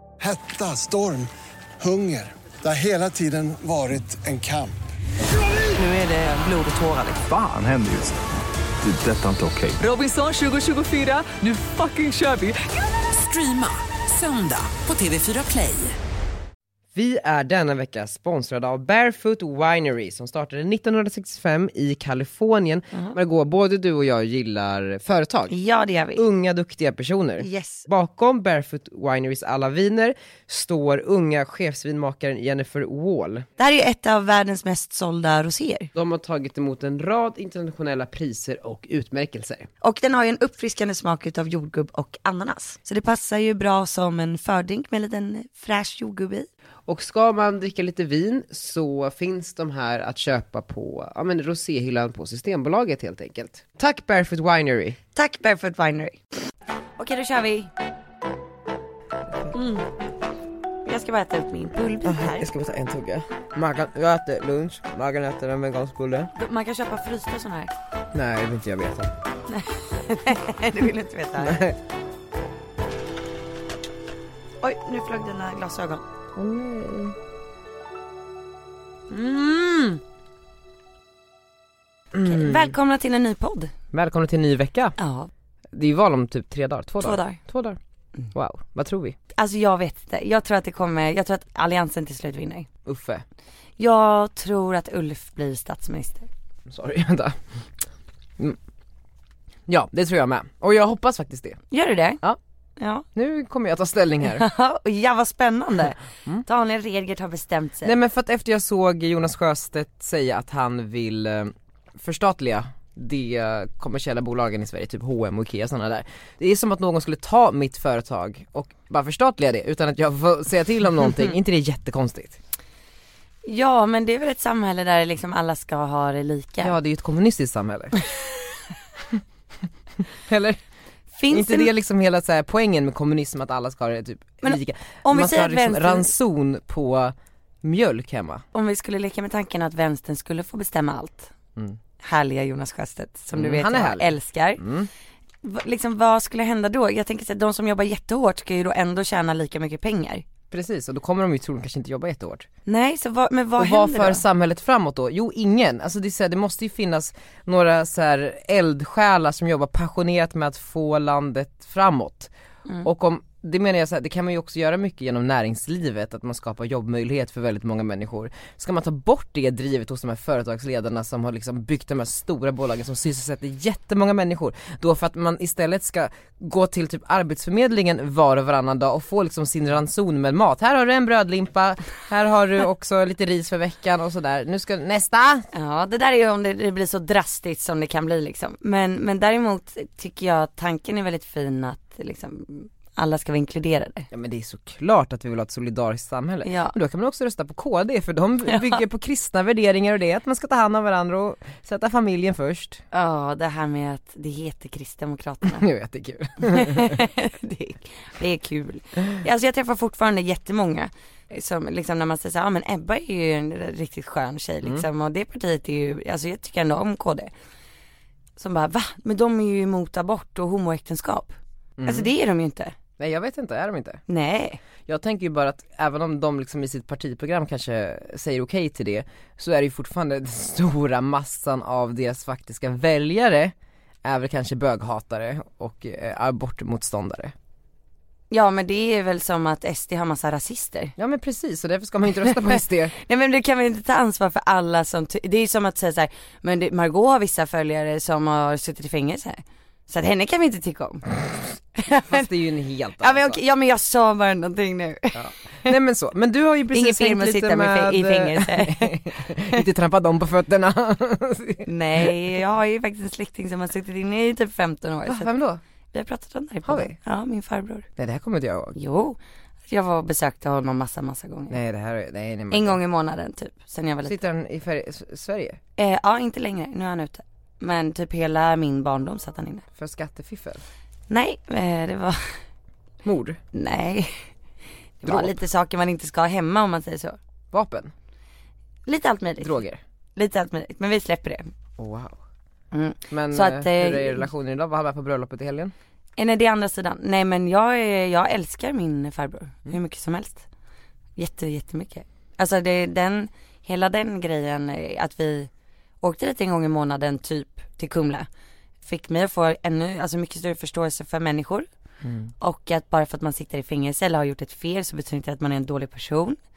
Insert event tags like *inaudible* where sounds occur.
Hetta, storm, hunger. Det har hela tiden varit en kamp. Nu är det blod och tårar. liksom. Fan händer just nu. Det. är Detta är inte okej. Robinson 2024, nu fucking kör vi! Streama söndag på TV4 Play. Vi är denna vecka sponsrade av Barefoot Winery som startade 1965 i Kalifornien. Margot, både du och jag gillar företag. Ja, det gör vi. Unga duktiga personer. Yes. Bakom Barefoot Winerys alla viner står unga chefsvinmakaren Jennifer Wall. Det här är ju ett av världens mest sålda roséer. De har tagit emot en rad internationella priser och utmärkelser. Och den har ju en uppfriskande smak av jordgubb och ananas. Så det passar ju bra som en fördrink med en liten fräsch jordgubbe i. Och ska man dricka lite vin så finns de här att köpa på ja, men roséhyllan på Systembolaget helt enkelt. Tack Barefoot Winery! Tack Barefoot Winery. Okej, då kör vi. Mm. Jag ska bara äta upp min bullbit här. Jag ska bara ta en tugga. Maggan, jag äter lunch, Maggan äter en vegansk bulle. Man kan köpa frysta sådana här. *laughs* Nej, det vill inte jag *laughs* veta. Nej, du vill inte veta. Oj, nu flög dina glasögon. Oh. Mm. Okej, Välkomna till en ny podd. Välkomna till en ny vecka. Ja. Det är ju val om typ tre dagar, två, Två dagar. Två dagar. Wow, vad tror vi? Alltså jag vet inte. Jag tror att det kommer, jag tror att alliansen till slut vinner. Uffe, Jag tror att Ulf blir statsminister. sorry *laughs* vänta. Mm. Ja, det tror jag med. Och jag hoppas faktiskt det. Gör du det? Ja. Ja. *laughs* Nu kommer jag ta ställning här. Och ja *laughs* vad spännande. Daniel Redgert har bestämt sig. Mm. Nej men för att efter jag såg Jonas Sjöstedt säga att han vill eh, förstatliga de kommersiella bolagen i Sverige, typ H&M och Ikea och sådana där. Det är som att någon skulle ta mitt företag och bara förstatliga det utan att jag får säga till om *laughs* någonting, Är inte det jättekonstigt? Ja men det är väl ett samhälle där liksom alla ska ha det lika. Ja det är ju ett kommunistiskt *laughs* samhälle. Eller? Finns inte det liksom hela så här, poängen med kommunism att alla ska ha det typ Men lika? om vi Man ska säger ha att liksom vänstern- ranson på mjölk hemma. Om vi skulle leka med tanken att vänstern skulle få bestämma allt. Mm. Härliga Jonas Sjöstedt som Mm, du vet han är jag härlig. älskar. Mm. Va- liksom vad skulle hända då? Jag tänker att de som jobbar jättehårt ska ju då ändå tjäna lika mycket pengar. Precis, och då kommer de ju troligen kanske inte jobba jättehårt. Nej, så vad, men vad och vad händer för då? samhället framåt då? Jo ingen, alltså det, är så här, det måste ju finnas några så här eldsjälar som jobbar passionerat med att få landet framåt. Mm. Och om, det menar jag så här, det kan man ju också göra mycket genom näringslivet, att man skapar jobbmöjlighet för väldigt många människor. Ska man ta bort det drivet hos de här företagsledarna som har liksom byggt de här stora bolagen som sysselsätter jättemånga människor, då för att man istället ska gå till typ arbetsförmedlingen var och varannan dag och få liksom sin ranson med mat. Här har du en brödlimpa, här har du också lite ris för veckan och sådär. Nu ska nästa! Ja, det där är ju om det, det blir så drastiskt som det kan bli liksom. Men, men däremot tycker jag att tanken är väldigt fin att liksom alla ska vara inkluderade. Ja men det är såklart att vi vill ha ett solidariskt samhälle. Ja. Men då kan man också rösta på KD för de bygger på kristna värderingar och det, att man ska ta hand om varandra och sätta familjen först. Ja, det här med att det heter Kristdemokraterna. *laughs* *laughs* Nu är det kul. det, är, det är kul. Alltså jag träffar fortfarande jättemånga som liksom när man säger så här, ah, men Ebba är ju en riktigt skön tjej liksom och det partiet är ju, alltså jag tycker ändå om KD. Som bara, va? Men de är ju emot abort och homoäktenskap. Alltså det är de ju inte. Nej jag vet inte, är de inte? Nej. Jag tänker ju bara att även om de liksom i sitt partiprogram kanske säger okej till det så är det ju fortfarande *laughs* den stora massan av deras faktiska väljare är väl kanske böghatare och eh, abortmotståndare. Ja men det är väl som att SD har massa rasister. Ja men precis, och därför ska man ju inte rösta på *laughs* SD. Nej men du kan väl inte ta ansvar för alla som, ty- det är ju som att säga så här, men det, Margot har vissa följare som har suttit i fängelse. Så att henne kan vi inte tycka om. Fast det är ju en helt Ja annan men, sak. okej, ja men jag sa bara någonting nu. Nej men så, men du har ju Det är precis Inget fel hängt med att lite sitta med fäng- med, i eh, *laughs* fängelse. inte trampa dem på *laughs* fötterna. Nej, jag har ju faktiskt en släkting som har suttit inne i typ 15 år. Så att Vem då? vi har pratat om det här i Har podden. vi? Ja, min farbror. Nej det här kommer inte jag ihåg. Jo, jag var och besökte honom massa, massa gånger. Nej det här, är- nej, nej men- En gång i månaden typ, sen jag var liten. Sitter han i Fer- S- Sverige? Eh, ja, inte längre, nu är han ute. Men typ hela min barndom satt han inne. För skattefiffel? Nej, eh, det var, *laughs* Mord? nej. Det var Dråp. lite saker man inte ska ha hemma om man säger så. Vapen? Lite allt möjligt. Droger? Lite allt möjligt, men vi släpper det. Wow Mm. Men Så så att, att, eh, hur är relationen idag? Vad har man på bröllopet i helgen? Eh, Nej det är andra sidan. Nej men jag, är, jag älskar min farbror hur mycket som helst. Jätte, jättemycket. Alltså det, är den, hela den grejen eh, att vi åkte dit en gång i månaden typ till Kumla. Fick mig att få ännu, alltså mycket större förståelse för människor. Och att bara för att man sitter i fängelse eller har gjort ett fel så betyder inte det att man är en dålig person.